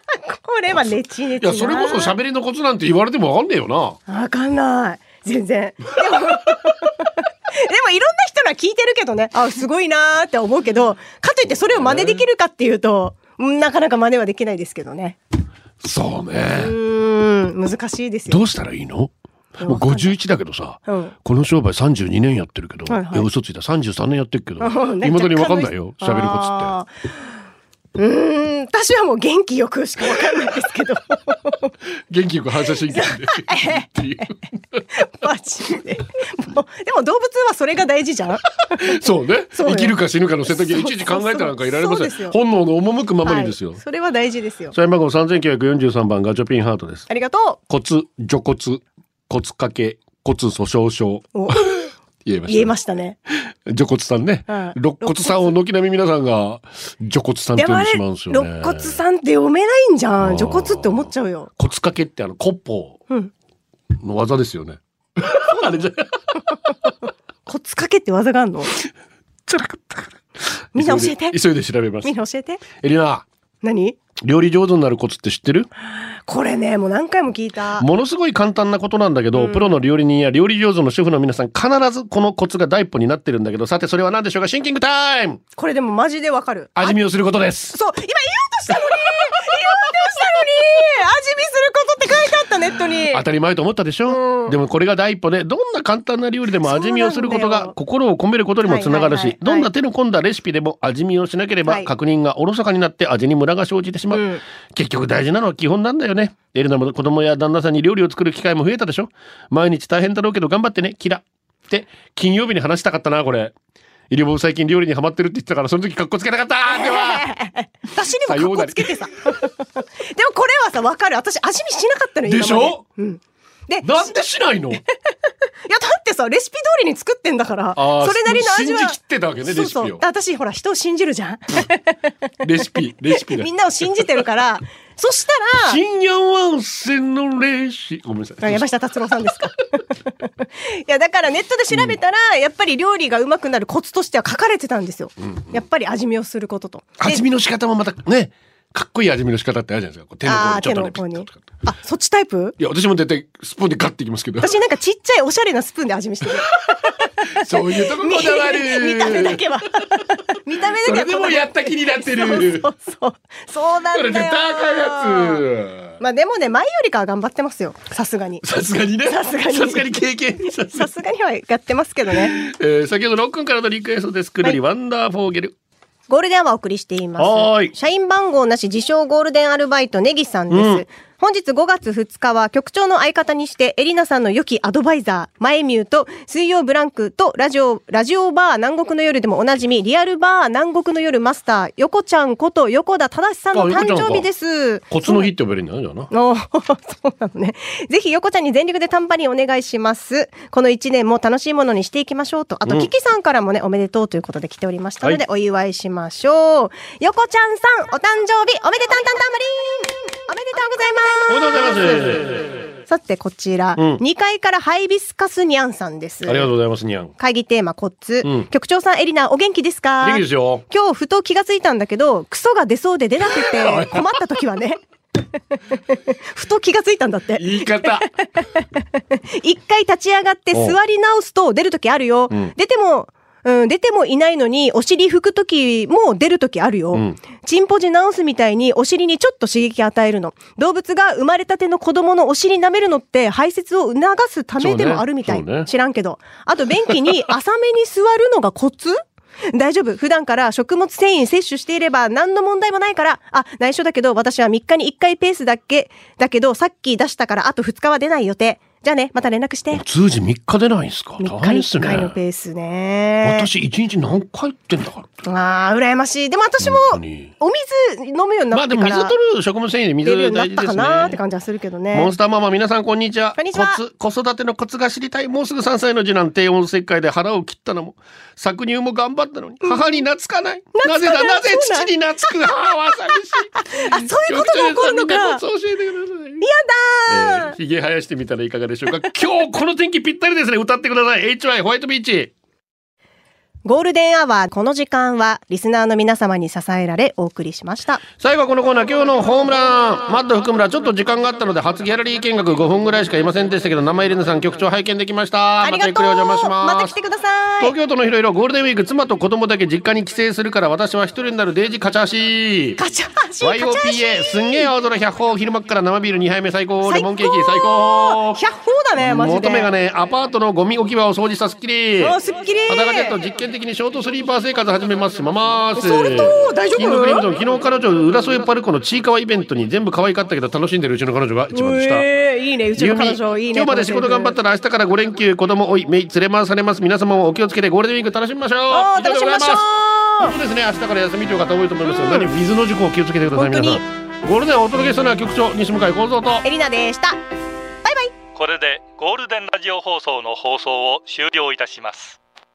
これはネチネチいな。や、それこそ喋りのコツなんて言われてもわかんねえよな。わかんない。全然。でも、でもいろんな人のは聞いてるけどね、あ、すごいなーって思うけど、かといってそれを真似できるかっていうと、うんなかなか真似はできないですけどね。そうね。うーん、難しいですよ。どうしたらいいのもう51だけどさ、うんこの商売32年やってるけど、はいはいえ嘘ついた33年やってるけど、うん ねいまだにわかんないよ、喋るコツって。あーうーん、私はもう元気よくしかわかんないですけど。 元気よく反射神 経で。っていうマジで。もう、でも動物はそれが大事じゃん。そうね。そうよ生きるか死ぬかの選択をいちいち考えたなんかいられませそうですん。よ本能の赴くままにですよはい。それは大事ですよ。社員番号3943番ガチョピンハートです。ありがとコツ、除骨、骨掛け、骨粗鬆症。 う。お言えました。言えましたね。除骨さんね。うん肋骨さんを軒並み皆さんが除骨さんっでても呼んあでれ、しまうんですよね。肋骨さんって読めないんじゃあーん。除骨って思っちゃうよ。骨掛けってあの、骨法うん。の技ですよね。あれじゃ、骨かけって技がある の辛かったから。みんな教えて急いで急いで調べますみん。な教えて。エリナ、何料理上手になるコツって知ってるこれね、もう何回も聞いた。ものすごい簡単なことなんだけど、プロの料理人や料理上手の主婦の皆さん、必ずこのコツが第一歩になってるんだけど、さてそれは何でしょうかシンキングタイムこれでもマジでわかる。味見をすることです。そう、今言おうとしたのに言おうとしたのに味見することって書いてあった、ネットに。当たり前と思ったでしょ、うんでもこれが第一歩で、どんな簡単な料理でも味見をすることそうなんだがよ心を込めることにもつながるし、はいはいはいどんな手の込んだレシピでも味見をしなけれはばい確認がおろそかになって味にムラが生じてしまう。うん結局大事なのは基本なんだよね。エルナも子供や旦那さんに料理を作る機会も増えたでしょ毎日大変だろうけど頑張ってね、キラ。って、金曜日に話したかったな、これ。イリボブ最近料理にハマってるって言ってたから、その時格好つけたかったでは 私にも格好つけてさ。でもこれはさ、わかる。私味見しなかったのよでしょ今までうん。で、なんでしないのいや、だってさ、レシピ通りに作ってんだから、あーそれなりの味は。信じ切ってたわけねそうそうレシピを私、ほら、人を信じるじゃん。レシピ、レシピだ み。んなを信じて るから、そしたら、深夜ワンセンのレシごめんなさあい。山下達郎さんですか。 いや、だからネットで調べたら、やっぱり料理がうまくなるコツとしては書かれてたんですよ。やっぱり味見をすることと。で味見の仕方もまたね、かっこいい味見の仕方ってあるじゃないですか。こう手のあ甲にあ、ちょ手っとのね、ピ甲ッとにとか。あ、そっちタイプいや、私も絶対スプーンでガッていきますけど。私なんかちっちゃいおしゃれなスプーンで味 見してる。そういうとここだわる。見た 目だ けは。見た目だそけれはでもやった気になってる。そうそう。そうなこれん絶だよ。対赤いやまあでもね、前よりかは頑張ってますよ。さすがにつ。。さすがにね。さすがにさすがに経験。さすがさにすがにはやってますけどね。えー先ほどロックンからのリクエストです。くるりワンダーフォーゲル。ゴールデンはお送りしています。はーい社員番号なし自称ゴールデンアルバイトネギさんです。うん本日5月2日は局長の相方にしてエリナさんの良きアドバイザー、前ミューと水曜ブランクとラジオ、ラジオバー南国の夜でもおなじみリアルバー南国の夜マスター、横ちゃんこと横田正さんのあ横ちゃ誕んか生日です。コツの日って呼べるんじゃないのかな。 おーそうなのね。ぜひ、横ちゃんに全力でタンバリンお願いします。この一年も楽しいものにしていきましょうと。あと、キキさんからもね、おめでとうということで来ておりましたので、はいお祝いしましょう。横ちゃんさん、お誕生日、おめでたんたんタンバリンおめでとうございますおめでとうございます。さて、こちら、うん2階からハイビスカスニャンさんです。ありがとうございます、にゃん。会議テーマ、コツ。うん局長さん、エリナ、お元気ですか元気ですよ。今日ふと気がついたんだけど、クソが出そうで出なく て困った時はね。 ふと気がついたんだって。言い方。一回立ち上がって座り直すと出る時あるよ。ん出ても、うん、出てもいないのに、お尻拭く時も出る時あるよ。んチンポジ直すみたいにお尻にちょっと刺激与えるの。動物が生まれたての子供のお尻舐めるのって排泄を促すためでもあるみたい。そうねそうね知らんけど。あと、便器 に浅めに座るのがコツ大丈夫。普段から食物繊維摂取していれば何の問題もないから、あ、内緒だけど私は3日に1回ペースだけ、だけどさっき出したからあと2日は出ない予定。じゃあね、また連絡して。通じ3日出ないんですか大3日変にです1ね回のペースね。私1日何回行ってんだからああ、羨ましい。でも私も本当にお水飲むようにまなあっでてもから水取る食物繊維で水出るよう大にな事でったかすねなーって感じはするけどね。モンスターママ皆さんこんにちはこんにちはコツ子育てのコツが知りたいもうすぐ3歳の次男低温切開で腹を切ったのも搾乳も頑張ったのに母に懐かない、なぜだなぜ父に懐く母は寂しい あ、そういうことが起こるのコか。ツ教えてくださいやだーえー、ひげ生やしてみたらいかがでしょうか今日この天気ぴったりですね歌ってください HY ホワイトビーチゴールデンアワー、この時間は、リスナーの皆様に支えられ、お送りしました。最後はこのコーナー今日のホームランマッド福村ちょっと時間があったので初ギャラリー見学5分ぐらいしかいませんでしたけど生入れぬさん局長拝見できましたありがとう。またゆっくりお邪魔しますまた来てください東。京都のいろいろゴールデンウィーク妻と子供だけ実家に帰省するから私は一人になるデイジーカチャーシガチャーシー、ガチャーシ YOPA すんげえ青空100歩昼間っから生ビール2杯目最高レモンケーキ最ー。高100歩だね、マジで。求めがねアパートのゴミ置き場を掃除したスッキリあすっきり裸ジェット実験的にショートスリーパー生活始めますしまますそれと大丈夫キングクリムゾン昨日彼女浦添パルコのちいかわイベントに全部可愛かったけど楽しんでるうちの彼女が一番でした、えーいいね、うちの彼女、いいね。今日まで仕事頑張ったら明日から5連休子供おいめい連れ回されます皆様もお気をつけてゴールデンウィーク楽しみましょうあー楽しみましょ以う上でございますそうですね明日から休みという方多いと思いますが、何水の事故を気をつけてください本当皆にさんゴールデンをお届けしたのは局長西向井光三とエリナでした。これでゴールデンラジオ放送の放送を終了いたします